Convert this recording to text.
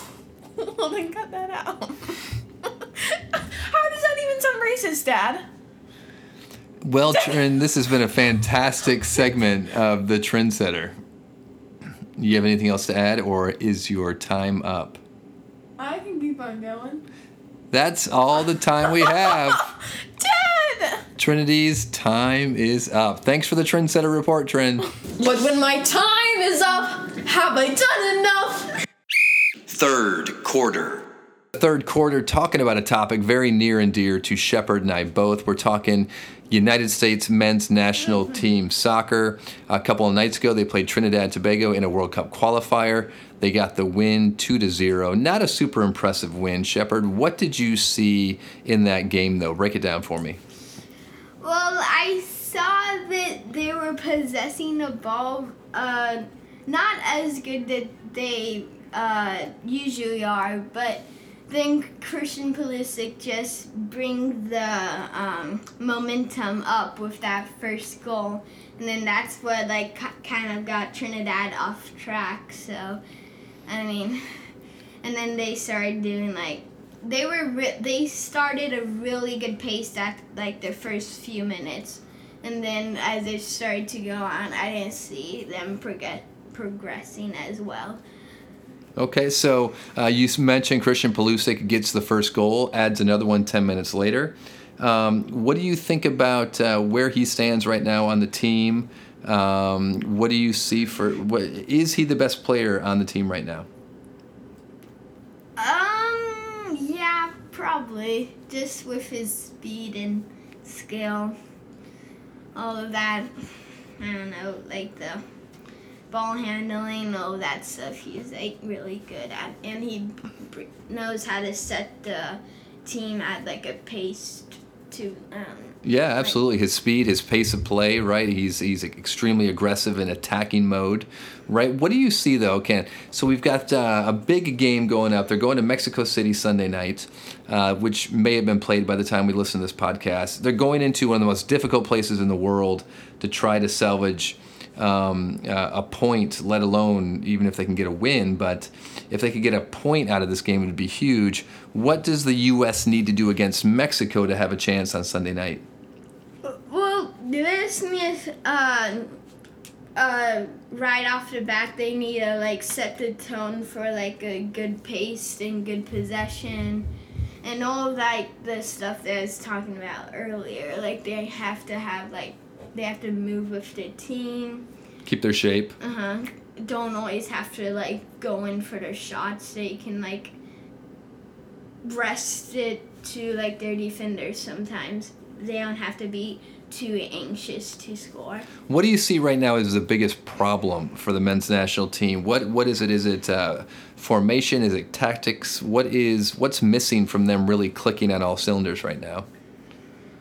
well, then cut that out. How does that even sound racist, Dad? Well, Trin, this has been a fantastic segment of the Trendsetter. You have anything else to add, or is your time up? I can keep on going. That's all the time we have. Dad! Trinity's time is up. Thanks for the Trendsetter report, Trin. But when my time is up, have I done enough? Third quarter. Third quarter, talking about a topic very near and dear to Shepard and I both. We're talking United States men's national team soccer. A couple of nights ago, they played Trinidad and Tobago in a World Cup qualifier. They got the win two to zero. Not a super impressive win, Shepard. What did you see in that game, though? Break it down for me. Well, I saw that they were possessing the ball uh, not as good that they uh, usually are, but then Christian Pulisic just bring the um, momentum up with that first goal, and then that's what like ki- kind of got Trinidad off track. So, I mean, and then they started doing like they were re- they started a really good pace at like the first few minutes and then as it started to go on i didn't see them prog- progressing as well Okay, so uh, you s- mentioned Christian Pulisic gets the first goal, adds another one 10 minutes later. Um, what do you think about uh, where he stands right now on the team? Um, what do you see for what is he the best player on the team right now? um yeah probably just with his speed and skill all of that i don't know like the ball handling all that stuff he's like really good at and he br- knows how to set the team at like a pace t- to um, Yeah, absolutely. His speed, his pace of play, right? He's he's extremely aggressive in attacking mode, right? What do you see though, Ken? So we've got uh, a big game going up. They're going to Mexico City Sunday night, uh, which may have been played by the time we listen to this podcast. They're going into one of the most difficult places in the world to try to salvage um, uh, a point, let alone even if they can get a win. But if they could get a point out of this game, it would be huge. What does the U.S. need to do against Mexico to have a chance on Sunday night? Well, this means uh, uh, right off the bat they need to like set the tone for like a good pace and good possession, and all like the stuff that I was talking about earlier. Like they have to have like they have to move with the team. Keep their shape. Uh huh. Don't always have to like go in for their shots. They can like rest it to like their defenders sometimes. They don't have to be too anxious to score. What do you see right now is the biggest problem for the men's national team? What what is it? Is it uh, formation? Is it tactics? What is what's missing from them really clicking on all cylinders right now?